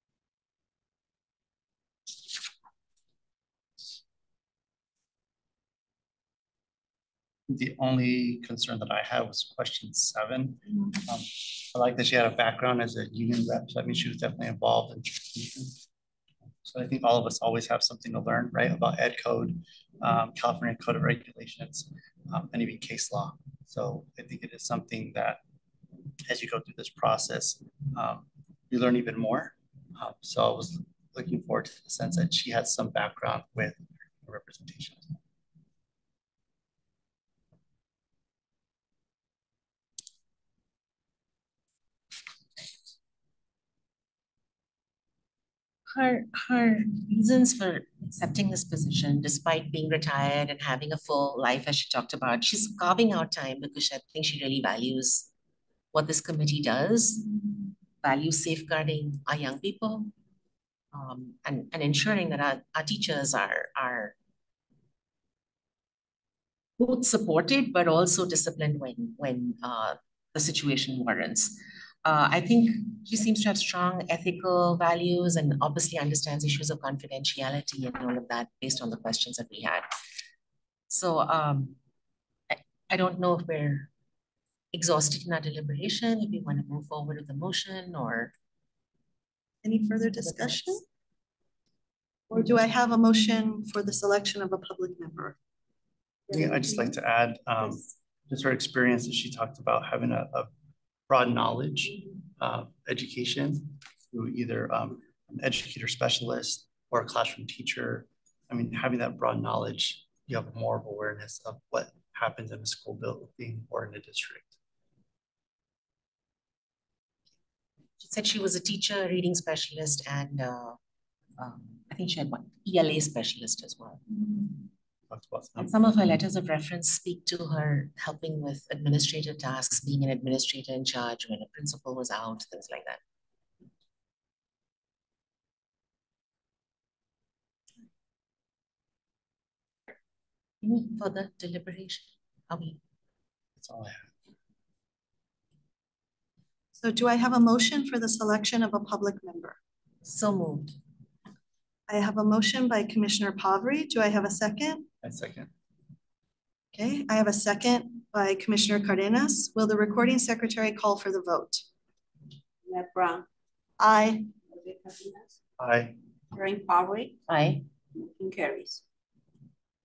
The only concern that I had was question seven. Mhm. Um, I like that she had a background as a union rep, so I mean, she was definitely involved in. So I think all of us always have something to learn, right, about ed code, um, California Code of Regulations, um, and even case law. So I think it is something that, as you go through this process, um, you learn even more. Um, so I was looking forward to the sense that she had some background with representation. Her her reasons for accepting this position despite being retired and having a full life as she talked about she's carving out time because i think she really values what this committee does values safeguarding our young people um, and, and ensuring that our, our teachers are are both supported but also disciplined when when uh, the situation warrants uh, I think she seems to have strong ethical values and obviously understands issues of confidentiality and all of that based on the questions that we had. So um, I, I don't know if we're exhausted in our deliberation, if we want to move forward with the motion or. Any further discussion? Or do I have a motion for the selection of a public member? Yeah, I'd just like to add, um, Yes. just her experience that she talked about having a, a broad knowledge education through either um, an educator specialist or a classroom teacher. I mean, having that broad knowledge, you have more of awareness of what happens in a school building or in a district. She said she was a teacher, reading specialist, and uh, um, I think she had one ELA specialist as well. Talked about And some- some of her letters of reference speak to her helping with administrative tasks, being an administrator in charge when a principal was out, things like that. Any further deliberation? Are we? That's all I have. So do I have a motion for the selection of a public member? So moved. I have a motion by Commissioner Pavri. Do I have a second? I second. Okay, I have a second by Commissioner Cardenas. Will the recording secretary call for the vote? Annette Brown, Aye. Jose Cardenas, Aye. Shireen Pavri, Aye. motion carries.